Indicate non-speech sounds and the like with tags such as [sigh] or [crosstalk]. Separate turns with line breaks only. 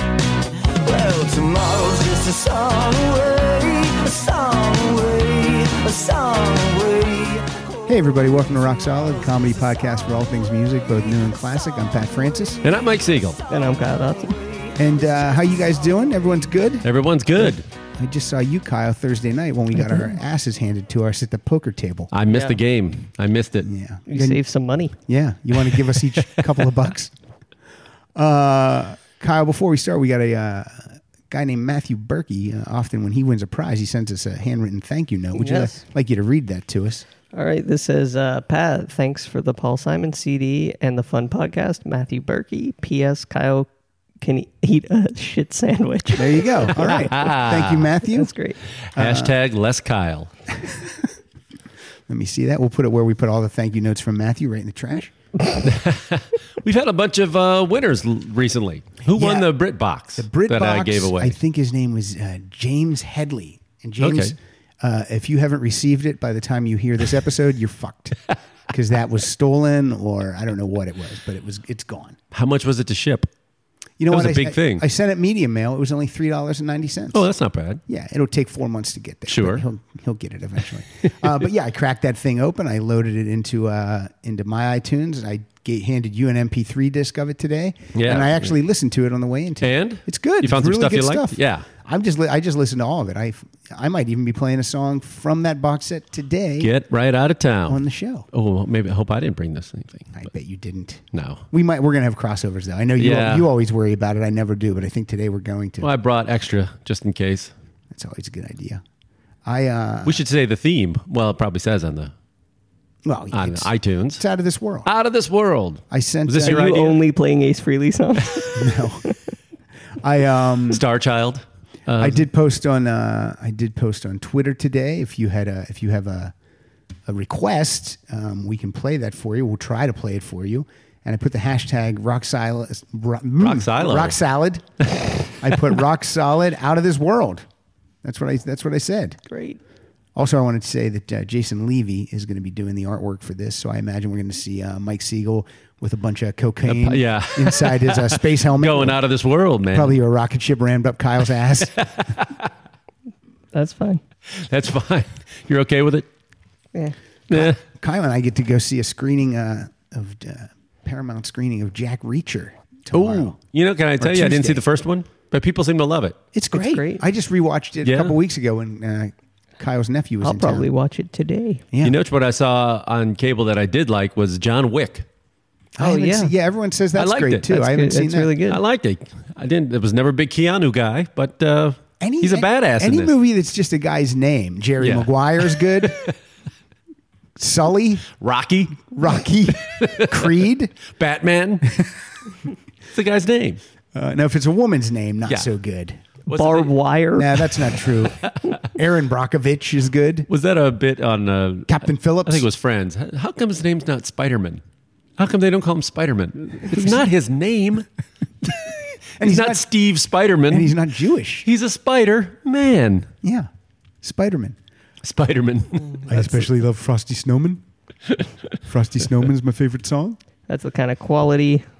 Well, tomorrow's just a song away, a song away, a song away.
Hey, everybody, welcome to Rock Solid, comedy podcast for all things music, both new and classic. I'm Pat Francis.
And I'm Mike Siegel.
And I'm Kyle Dotson.
And uh, how you guys doing? Everyone's good?
Everyone's good.
I just saw you, Kyle, Thursday night when we got
[laughs]
our asses handed to us at the poker table.
I missed
Yeah.
the game. I missed it.
Yeah.
You
Then-
saved some money.
Yeah, you want to give us
[laughs]
each a couple of bucks? Uh, Kyle, before we start, we got a uh, guy named Matthew Berkey. Uh, often, when he wins a prize, he sends us a handwritten thank you note. Would
Yes.
you li- like you to read that to us?
All right, this says uh, Pat. Thanks for the Paul Simon CD and the fun podcast. Matthew Berkey. P.S. Kyle can eat a shit sandwich.
There you go. All
[laughs]
right, thank you, Matthew.
That's great.
Hashtag
Uh,
less Kyle.
Let me see that. We'll put it where we put all the thank you notes from Matthew, right in the trash.
We've had a bunch of uh, winners l- recently. Who won
Yeah.
the Brit box
Brit
that I
Box,
gave away?
I think his name was uh, James Headley. And James,
Okay.
uh, if you haven't received it by the time you hear this episode, you're
[laughs]
fucked because that was stolen or I don't know what it was, but it was it's gone.
How much was it to ship?
You know
That was
what?
a big
I, I-
thing.
I sent it media mail. It was only three dollars and ninety cents.
Oh, that's not bad.
yeah, it'll take four months to get there. but
Sure.
he'll he'll get it eventually. uh, but yeah, I cracked that thing open. I loaded it into uh, into my iTunes. I ga- handed you an MP3 disc of it today.
Yeah.
and I actually listened to it on the way into.
And?
it's good.
You found
It's really
some stuff
good
you liked?
stuff.
Yeah.
I'm just li- I just listened to all of it. I I might even be playing a song from that box set today
Get right out of town.
on the show.
oh, well, maybe. I hope I didn't bring this thing.
I bet you didn't.
No.
We might we're gonna have crossovers though. I know you
Yeah.
you always worry about it. I never do, but I think today we're going to.
Well, I brought extra just in case.
That's always a good idea. I uh
We should say the theme. Well, it probably says on the
well
on
it's,
iTunes.
it's out of this world.
out of this world.
I sent
Was this
uh,
your
Are you
idea?
only playing Ace Frehley songs?
no. I um
Star Child. Uh,
I did post on uh I did post on Twitter today. If you had a if you have a a request, um, we can play that for you. We'll try to play it for you. And I put the hashtag rock salad rock,
Rock silo.
rock salad. I
[laughs]
put rock solid out of this world. That's what I that's what I said.
great.
Also, I wanted to say that uh, Jason Levy is going to be doing the artwork for this, so I imagine we're going to see uh, Mike Siegel with a bunch of cocaine
yeah.
inside his uh,
[laughs]
space helmet.
going out of this world, man.
Probably a rocket ship rammed up Kyle's
[laughs]
ass.
That's fine.
That's [laughs] fine. You're okay with it?
Yeah.
Yeah.
Kyle and I get to go see a screening uh, of uh, Paramount screening of Jack Reacher
Ooh,
tomorrow.
you know, can I tell you, I didn't see
Tuesday.
the first one, but people seem to love it.
It's great.
great.
I just rewatched it
Yeah.
a couple weeks ago when uh, Kyle's nephew was
I'll
in
probably
town.
watch it today.
Yeah.
You know what I saw on cable that I did like was John Wick.
I haven't
Oh, yeah.
seen- yeah. Everyone says
I
that's
liked
great
it.
too.
That's
I haven't
good.
seen
That's
that.
really good.
I liked it. I didn't. It was never a big Keanu guy, but uh,
Any,
he's a
any-
badass.
Any
in this.
movie that's just a guy's name, Jerry
Yeah.
Maguire's
[laughs]
good. Sully,
Rocky, [laughs]
Rocky, Creed. [laughs]
Batman. it's the guy's name.
Uh, now, if it's a woman's name, not
Yeah.
so good.
Was,
Barbed wire.
Nah, that's not
[laughs]
true. Aaron Brockovich is good.
was that a bit on uh,
Captain Phillips.
I think it was Friends. How come his name's not Spider-Man? How come they don't call him Spider-Man? It's not his name.
[laughs] and
he's not, Steve Spider-Man.
and he's not Jewish.
He's a spider man.
Yeah, Spider Man.
Spider [laughs] man.
I especially love Frosty
[laughs]
Snowman. Frosty Snowman's my favorite song.
That's the kind of quality